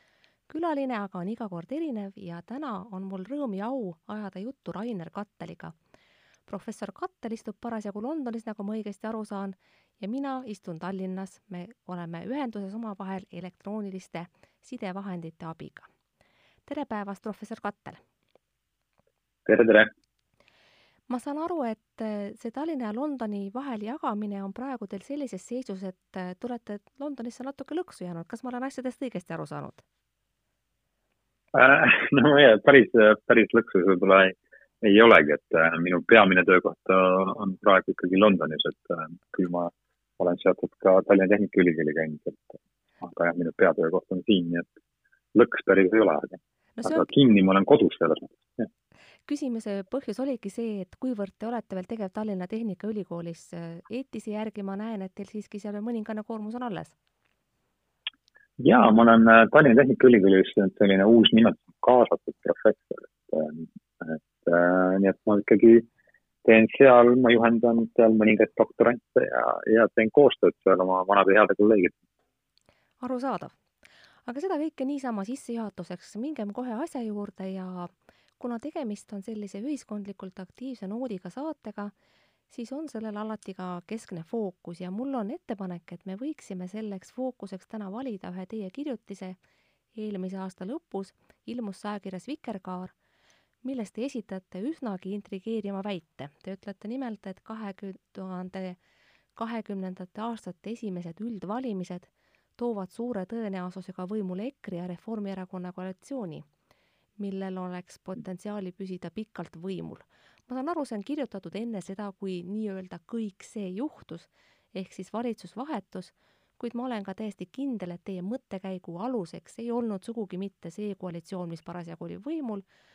külaline aga on iga kord erinev ja täna on mul rõõm ja au ajada juttu Rainer Katteliga. professor Kattel istub parasjagu Londonis, nagu ma õigesti aru saan, ja mina istun Tallinnas. me oleme ühenduses omavahel elektrooniliste sidevahendite abiga. tere päevast, professor Kattel! tere, tere! Ma saan aru, et äh, see Tallinna ja Londoni vahel jagamine on praegu teil sellises seisus, et äh, te olete Londonisse natuke lõksu jäänud, kas ma olen asjadest õigesti aru saanud äh,? no ja päris, päris lõksus võib-olla ei, ei olegi, et minu peamine töökoht on praegu ikkagi Londonis, et küll ma olen seotud ka Tallinna Tehnikaülikooli käinud, et aga jah, minu peatöökoht on siin, nii et lõks päris ei ole, aga no, aga on... kinni ma olen kodus selles mõttes, jah küsimuse põhjus oligi see, et kuivõrd te olete veel tegev Tallinna Tehnikaülikoolis, eetise järgi ma näen, et teil siiski seal mõningane koormus on alles. ja ma olen äh, Tallinna Tehnikaülikoolis selline uus nimetus, kaasatud professor, et, äh, et äh, nii et ma ikkagi teen seal, ma juhendan seal mõningaid doktorante ja, ja teen koostööd seal oma vanade heade kolleegidega. arusaadav. aga seda kõike niisama sissejuhatuseks, mingem kohe asja juurde ja kuna tegemist on sellise ühiskondlikult aktiivse noodiga saatega, siis on sellel alati ka keskne fookus ja mul on ettepanek, et me võiksime selleks fookuseks täna valida ühe teie kirjutise. eelmise aasta lõpus ilmus ajakirjas Vikerkaar, milles te esitate üsnagi intrigeeriva väite. Te ütlete nimelt, et kahekümne tuhande kahekümnendate aastate esimesed üldvalimised toovad suure tõenäosusega võimule EKRE ja Reformierakonna koalitsiooni millel oleks potentsiaali püsida pikalt võimul. ma saan aru, see on kirjutatud enne seda, kui nii-öelda kõik see juhtus, ehk siis valitsus vahetus, kuid ma olen ka täiesti kindel, et teie mõttekäigu aluseks ei olnud sugugi mitte see koalitsioon, mis parasjagu oli võimul,